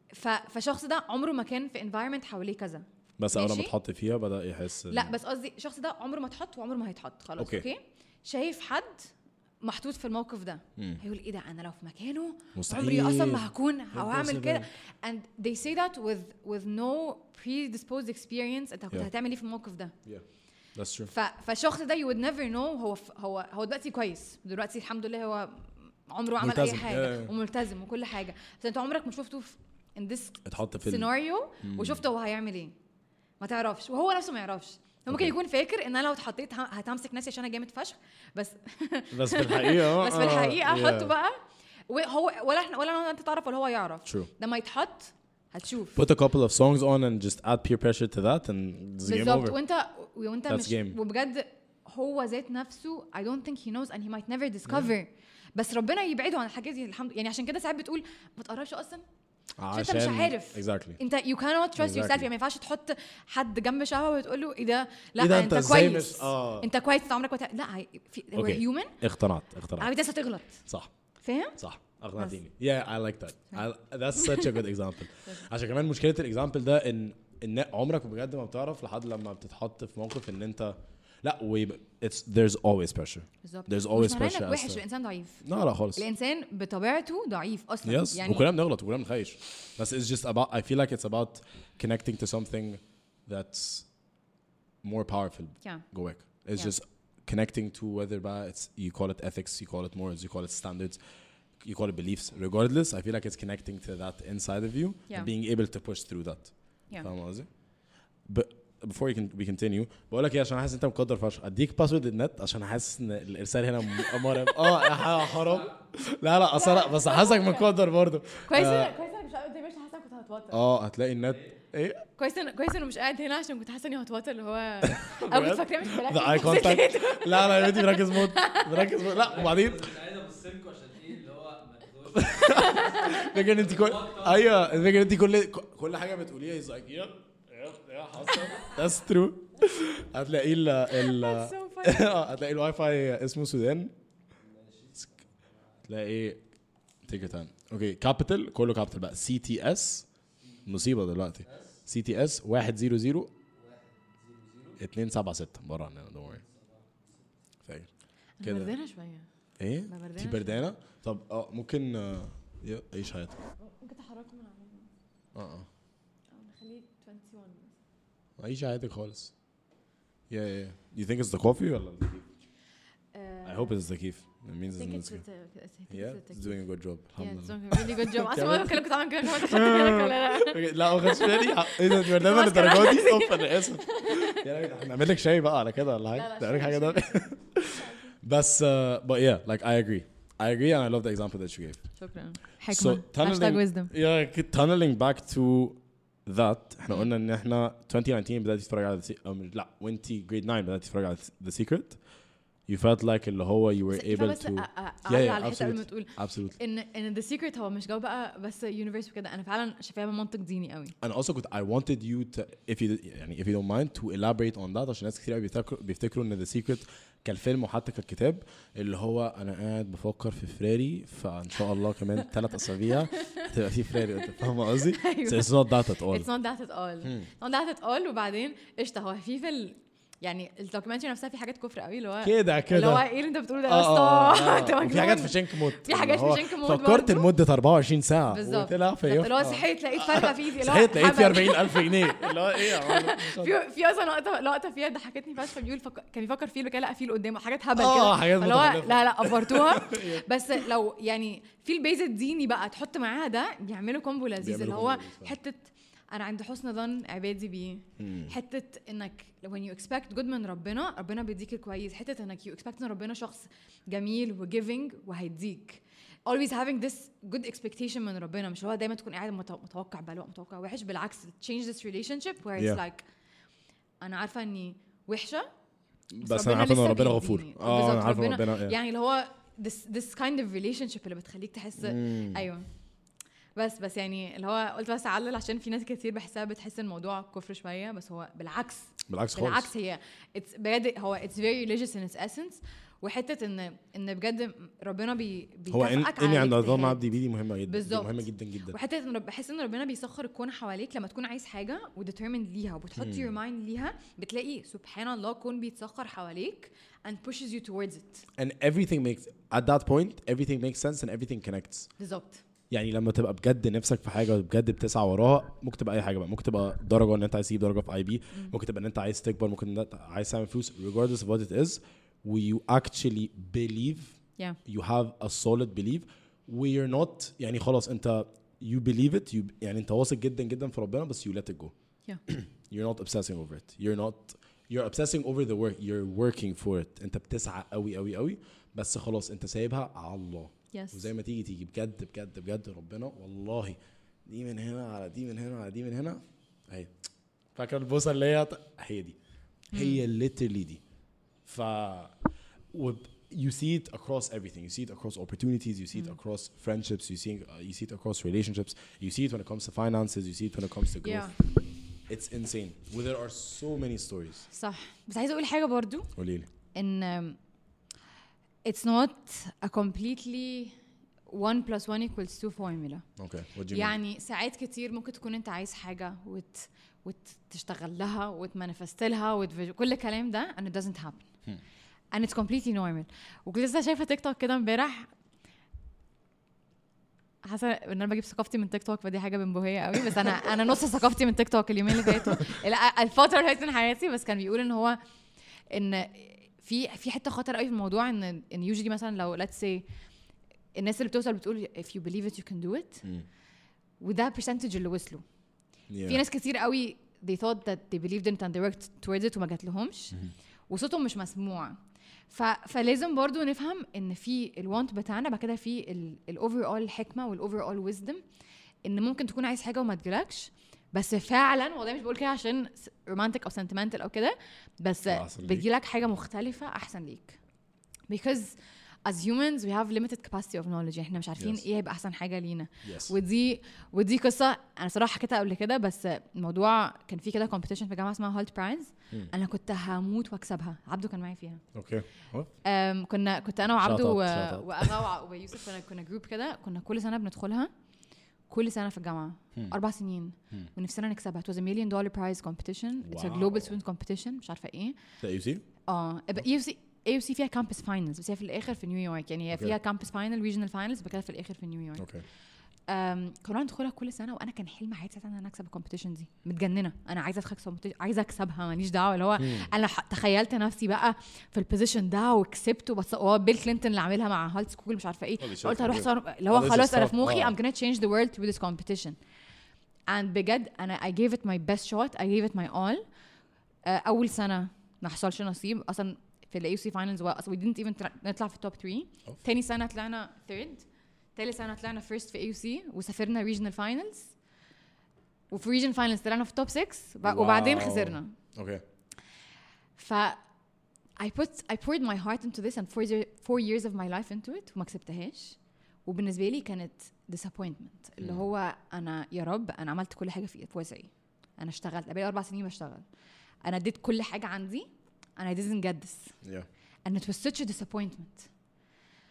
ف- فالشخص ده عمره ما كان في انفايرمنت حواليه كذا بس اول ما ماشي. اتحط فيها بدا يحس لا بس قصدي الشخص ده عمره ما اتحط وعمره ما هيتحط خلاص أوكي. اوكي, أوكي؟ شايف حد محطوط في الموقف ده مم. هيقول ايه ده انا لو في مكانه مستحيل. عمري اصلا ما هكون او هعمل Impossible. كده and they say that with with no predisposed experience انت كنت Yeah. هتعمل ايه في الموقف ده yeah. that's true ف... فالشخص ده you would never know هو ف... هو هو دلوقتي كويس دلوقتي الحمد لله هو عمره عمل اي ملتزم. حاجه Yeah, yeah. وملتزم وكل حاجه بس انت عمرك ما شفته في in this اتحط في ال... سيناريو وشفته هو هيعمل ايه ما تعرفش وهو نفسه ما يعرفش ممكن Okay. يكون فاكر ان انا لو اتحطيت ه- هتمسك نفسي عشان انا جامد فشخ بس بس في الحقيقه بس في الحقيقه إيه، آه، حطه بقى وهو ولا احنا ولا أنا- انت تعرف ولا هو يعرف True. لما يتحط هتشوف put a couple of songs on and just add peer pressure to that and it's game بالظبط over وانت وانت That's مش game. وبجد هو ذات نفسه I don't think he knows and he might never Mm. discover بس ربنا يبعده عن الحاجات دي الحمد يعني عشان كده ساعات بتقول ما تقربش اصلا عشان انت مش عارف Ah, exactly انت يو كانوت تراست يور Exactly. سيلف يعني ما ينفعش تحط حد جنب شقه وتقول له ايه ده لا إيه ده انت, أنت إزاي كويس مش- آه. انت كويس انت عمرك ما تع- لا هي- في Okay. وير هيومن اقتنعت اقتنعت عادي ناس هتغلط صح فاهم؟ صح اقنعتيني yeah I like that I, that's such a good example عشان كمان مشكله الاكزامبل ده ان ان عمرك بجد ما بتعرف لحد لما بتتحط في موقف ان انت لا ويبقى it's there's always pressure بالظبط there's always مش معناه انك pressure as وحش to- الانسان ضعيف لا لا خالص الانسان بطبيعته ضعيف اصلا Yes. يعني وكلنا بنغلط وكلنا بنخيش بس it's just about I feel like it's about connecting to something that's more powerful Yeah. جواك it's Yeah. just connecting to whether بقى it's you call it ethics you call it morals you call it standards you call it beliefs regardless I feel like it's connecting to that inside of you Yeah. and being able to push through that Yeah. فاهم قصدي؟ But before you can we continue بقول لك ايه عشان حاسس انت مقدر فشخ اديك باسورد النت عشان حاسس ان الارسال هنا م- مرعب اه يا ح- حرام لا لا اصل بس حاسسك مقدر برضه كويس آه، إن- كويس انا مش قاعد مش حاسه كنت هتوتر اه هتلاقي النت ايه كويس انا كويس انا مش قاعد هنا عشان كنت حاسه اني هتوتر اللي هو او كنت بجد؟ فاكره مش ذا اي كونتاكت لا لا يا بنتي مركز موت مركز موت لا وبعدين كنت عايز ابص لكم عشان ايه اللي هو ما تاخدوش فكرة ان انت كل ايوه فكرة ان انت كل كل حاجه بتقوليها از لايك يب يب حصل ذاتس ترو هتلاقي ال ال so آه. funny. هتلاقي الواي فاي اسمه سودان تلاقي تيك تايم اوكي كابيتال كله كابيتال بقى سي تي اس مصيبه دلوقتي سي تي اس 100 276 بره عننا دونت وري فاكر كده بردانه شويه ايه؟ أنا بردانة في شوية. بردانه؟ طب اه ممكن آه، ي- عيش حياتك ممكن تحركه من علينا اه اه او نخليه 21 عيش حياتك خالص yeah yeah yeah. you think it's the coffee ولا التكييف I hope it's the كيف it means آه، I it's think not it's the with كيف the- I think yeah it's with it's the- doing a good job Yeah, الحمد it's doing لله a really good job. Ah, اصلا انا كمان؟ كنت عامل كده كمان خدت بالك ولا لا؟ أوكي، لا ما خدتش بالي ح- ايه ده انت بردانه ماسكة للدرجه دي اوف انا اسف يا راجل احنا نعمل لك شاي بقى على كده ولا لا، حاجه لا، تعمل لك شاي، حاجه ده بس uh, but yeah like I agree I agree and I love the example that you gave شكرا So, حكمه هاشتاج tunneling- ويزدم Yeah, k- tunneling back to that احنا قلنا ان احنا 2019 بدأت تتفرج على The Se- أم لا وانت grade 9 بدأت تتفرج على The Secret you felt like اللي هو you were able بس آه. أ- to أ- اعلق على الحته قبل ما تقول absolutely ان ان ذا سيكريت هو مش جو بقى بس يونيفرس وكده انا فعلا شايفاها منطق ديني قوي and also كنت I wanted you to if you يعني if you don't mind to elaborate on that عشان ناس كتير قوي بيفتكروا بيفتكروا ان The Secret كالفيلم وحتى كالكتاب اللي هو انا قاعد بفكر في فراري فان شاء الله كمان ثلاث اسابيع هتبقى في فراري انت فاهمه قصدي؟ أيوة. so it's not that at all اتس نوت ذات ات Hmm. اول نوت ذات ات اول وبعدين قشطه هو في في ال- يعني الدوكيومنتري نفسها في حاجات كفر قوي اللي هو كده اللي هو كده ايه اللي انت بتقوله ده يا اه اسطى اه انت اه. وفي حاجات في مجنون. شنك موت في حاجات اللي هو في شنك موت فكرت برضه. لمده 24 ساعه بالظبط وطلع في بالظبط. يوم اللي هو اه. صحيت لقيت فرخه في ايدي اللي هو آه. صحيت لقيت في هبل. 40000 جنيه اللي هو ايه يا عم؟ في في اصلا لقطه لقطه فيها ضحكتني فشخ بيقول فك... كان يفكر فيل وكده لا فيل قدامه حاجات هبل آه، كده حاجات فاللي هو متخلفة. لا لا افرتوها بس لو يعني في البيز الديني بقى تحط معاها ده بيعملوا كومبو لذيذ بيعملوا اللي هو كومبو لذيذ فعلا. حته انا عند حسن ظن عبادي بيه حته انك when you expect good من ربنا ربنا بيديك الكويس حته انك you expect ان ربنا شخص جميل وجيفنج وهيديك always having this good expectation من ربنا مش اللي هو دايما تكون قاعد مت- متوقع بلاء متوقع وحش بالعكس change this relationship where it's Yeah. like انا عارفه اني وحشه بس انا عارف ان لسه ربنا بيهديني. غفور بالظبط، اه انا عارف ان ربنا يعني اللي هو this this kind of relationship اللي بتخليك تحس مم. ايوه بس بس يعني اللي هو قلت بس اعلل عشان في ناس كتير بحسها بتحس الموضوع كفر شويه بس هو بالعكس بالعكس خالص بالعكس هي it's بجد هو it's very religious in its essence وحته ان ان بجد ربنا بي هو إن- بيكافئك اني على عند الله الاجتهاد. عبدي بيدي مهمه جدا دي بالظبط. مهمه جدا جدا وحته ان رب- بحس ان ربنا بيسخر الكون حواليك لما تكون عايز حاجه وديترمند ليها وبتحط مم. يور مايند ليها بتلاقي سبحان الله الكون بيتسخر حواليك and pushes you towards it and everything makes at that point everything makes sense and everything connects بالظبط يعني لما تبقى بجد نفسك في حاجه وبجد بتسعى وراها ممكن تبقى اي حاجه بقى ممكن تبقى درجه ان انت عايز تجيب درجه في اي بي ممكن تبقى ان انت عايز تكبر ممكن ان انت عايز تعمل فلوس regardless of what it is you actually believe yeah you have a solid belief we're not يعني خلاص انت you believe it you يعني انت واثق جدا جدا في ربنا بس you let it go yeah you're not obsessing over it you're not you're obsessing over the work you're working for it انت بتسعى قوي قوي قوي بس خلاص انت سايبها على الله Yes. وزي ما تيجي تيجي بجد بجد بجد ربنا والله دي من هنا على دي من هنا على دي من هنا اهي فاكر البوصه اللي هي هي دي هي literally دي ف وب- you see it across everything you see it across opportunities you see it across friendships you see uh, you see it across relationships you see it when it comes to finances you see it when it comes to growth yeah It's insane. Well, there are so many stories. صح بس عايزه اقول حاجه برضو قولي لي. ان um, it's not a completely 1 plus 1 equals 2 formula Okay. What do you mean? يعني ساعات كتير ممكن تكون انت عايز حاجه وت وتشتغل لها وتمانيفست لها وت- كل الكلام ده and it doesn't happen and it's completely normal وكنت لسه شايفه تيك توك كده امبارح حاسه ان انا بجيب ثقافتي من تيك توك فدي حاجه بنبوهيه قوي بس انا انا نص ثقافتي من تيك توك اليومين اللي فاتوا ال- الفتره اللي فاتت من حياتي بس كان بيقول ان هو ان في في حته خطر قوي في الموضوع ان ان يوجلي مثلا لو let's say الناس اللي بتوصل بتقول if you believe it you can do it مم. وده percentage اللي وصلوا Yeah. في ناس كتير قوي they thought that they believed in it and they worked towards it وما جات لهمش Mm-hmm. وصوتهم مش مسموع ف... فلازم برضو نفهم ان في الوانت بتاعنا بعد كده في الاوفر اول حكمه والاوفر اول ويزدم ان ممكن تكون عايز حاجه وما تجيلكش بس فعلا والله مش بقول كده عشان رومانتك او سنتمنتال او كده بس أحسن ليك. بتجيلك حاجه مختلفه احسن ليك because as humans we have limited capacity of knowledge احنا مش عارفين Yes. ايه هيبقى احسن حاجه لينا Yes. ودي ودي قصه انا صراحه حكيتها قبل كده بس الموضوع كان في كده كومبيتيشن في جامعه اسمها هولت برايز انا كنت هموت واكسبها عبده كان معايا فيها Okay. What? أم كنا كنت انا وعبده Shout out, و- shout out. واغا وع- ويوسف كنا كنا جروب كده كنا كل سنه بندخلها كل سنه في الجامعه اربع سنين ونفسنا نكسبها it was a million dollar prize competition it's a global Wow. student competition مش عارفه ايه That you see? اه اي سي اي سي فيها كامبس فاينلز بس هي في الاخر في نيويورك يعني هي Okay. فيها كامبس فاينل ريجنال فاينلز بكده في الاخر في نيويورك Okay. أم، كنا ندخلها كل سنه وانا كان حلم حياتي ساعتها ان انا اكسب الكومبيتيشن دي متجننه انا عايزه اكسب competition- عايزه اكسبها ماليش دعوه اللي هو انا ح- تخيلت نفسي بقى في البوزيشن ده وكسبته بس هو بيل كلينتون اللي عاملها مع هالت سكول مش عارفه ايه Holy shit, قلت هروح yeah. صار- اللي هو Oh, this is خلاص انا tough. في مخي آه. I'm gonna change the world through this competition and بجد انا I gave it my best shot I gave it my all آه، اول سنه ما حصلش نصيب اصلا في الاي سي فاينلز we didn't even tra- نطلع في التوب 3 أوف. تاني سنه طلعنا ثيرد تالت سنه طلعنا فيرست في اي سي وسافرنا ريجنال فاينلز وفي ريجن فاينلز طلعنا في التوب 6 وب- وبعدين Wow. خسرنا Okay. ف I put I poured my heart into this and four, year- four years of my life into it وما كسبتهاش وبالنسبه لي كانت disappointment اللي هو انا يا رب انا عملت كل حاجه في في وسعي انا اشتغلت بقالي اربع سنين بشتغل انا اديت كل حاجه عندي and I didn't get this Yeah. and it was such a disappointment